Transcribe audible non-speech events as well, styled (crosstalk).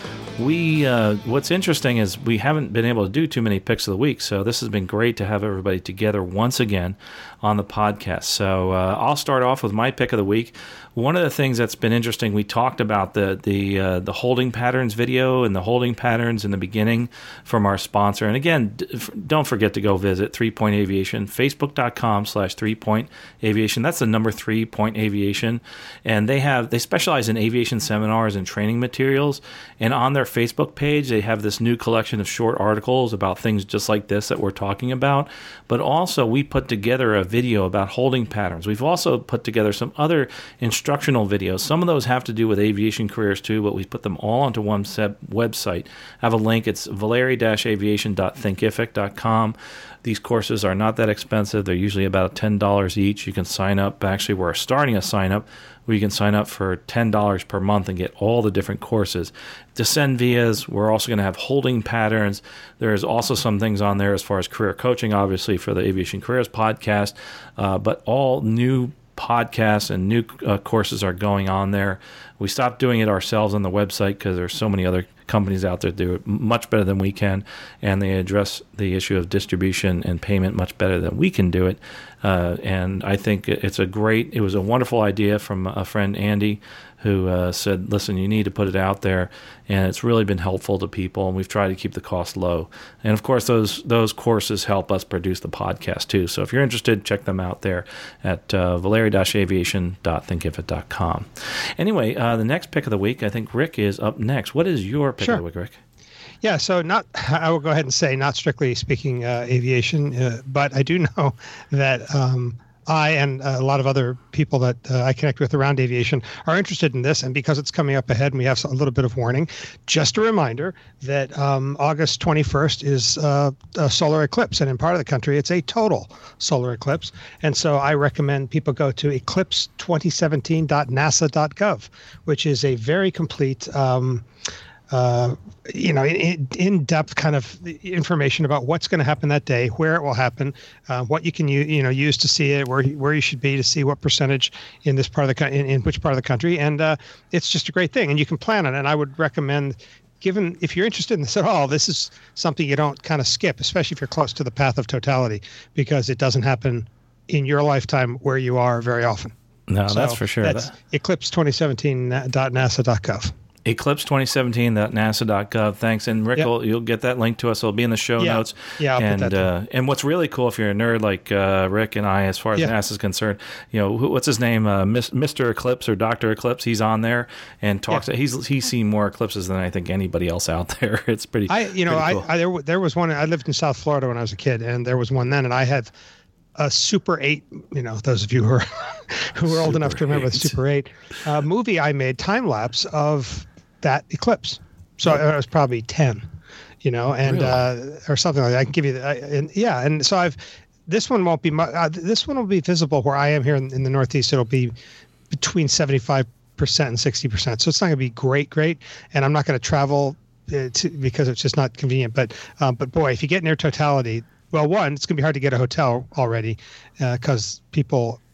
we uh, what's interesting is we haven't been able to do too many picks of the week, so this has been great to have everybody together once again on the podcast. So uh, I'll start off with my pick of the week. One of the things that's been interesting, we talked about the the uh, the holding patterns video and the holding patterns in the beginning from our sponsor. And again, don't forget to go visit Three Point Aviation, Facebook.com slash Three Point Aviation. That's the number Three Point Aviation, and they have they specialize in aviation seminars and training materials. And on their Facebook page, they have this new collection of short articles about things just like this that we're talking about. But also, we put together a video about holding patterns. We've also put together some other instructional videos. Some of those have to do with aviation careers too, but we put them all onto one website. I have a link. It's valeri-aviation.thinkific.com. These courses are not that expensive. They're usually about $10 each. You can sign up. Actually, we're starting a sign up where you can sign up for $10 per month and get all the different courses. Descend vias, we're also going to have holding patterns. There's also some things on there as far as career coaching, obviously, for the Aviation Careers podcast, uh, but all new podcasts and new uh, courses are going on there. We stopped doing it ourselves on the website because there's so many other companies out there do it much better than we can, and they address the issue of distribution and payment much better than we can do it. Uh, and I think it's a great, it was a wonderful idea from a friend Andy who uh, said, "Listen, you need to put it out there," and it's really been helpful to people. And we've tried to keep the cost low. And of course, those those courses help us produce the podcast too. So if you're interested, check them out there at uh, valeri-aviation.thinkific.com. Anyway, uh, the next pick of the week, I think Rick is up next. What is your pick Sure. of the week, Rick? Yeah, so not (laughs) I will go ahead and say not strictly speaking uh, aviation, uh, but I do (laughs) know that um, I and a lot of other people that uh, I connect with around aviation are interested in this, and because it's coming up ahead, and we have a little bit of warning. Just a reminder that um, August 21st is uh, a solar eclipse, and in part of the country, it's a total solar eclipse, and so I recommend people go to eclipse2017.nasa.gov, which is a very complete. Um, uh, you know, in, in depth kind of information about what's going to happen that day, where it will happen, uh, what you can you, you know use to see it, where where you should be to see what percentage in this part of the co- in, in which part of the country, and uh, it's just a great thing, and you can plan it. And I would recommend. Given if you're interested in this at all, this is something you don't kind of skip, especially if you're close to the path of totality, because it doesn't happen in your lifetime where you are very often. No, So that's for sure. That's That- eclipse2017.nasa.gov. eclipse2017.nasa.gov. Thanks, and Rick, Yep. will, you'll get that link to us. It'll be in the show Yeah. notes. Yeah, I'll and that uh, and what's really cool if you're a nerd like uh, Rick and I, as far as Yeah. NASA is concerned, you know, who, what's his name, uh, Mr. Eclipse or Doctor Eclipse? He's on there and talks. Yeah. He's he's seen more eclipses than I think anybody else out (laughs) there. It's pretty. I, you know, pretty I. I there, there was one. I lived in South Florida when I was a kid, and there was one then, and I had a Super 8, you know, those of you who are (laughs) who are old Super enough to remember the Super 8 uh, movie I made time lapse of that eclipse. So it was probably 10, you know, and Really? uh, or something like that. I can give you the, and yeah, and so I've this one won't be uh, this one will be visible where I am here in, in the Northeast. It'll be between 75 percent and 60 percent. So it's not going to be great, great, and I'm not going to travel uh, to, because it's just not convenient. But um, but boy, if you get near totality, well, one, it's going to be hard to get a hotel already because people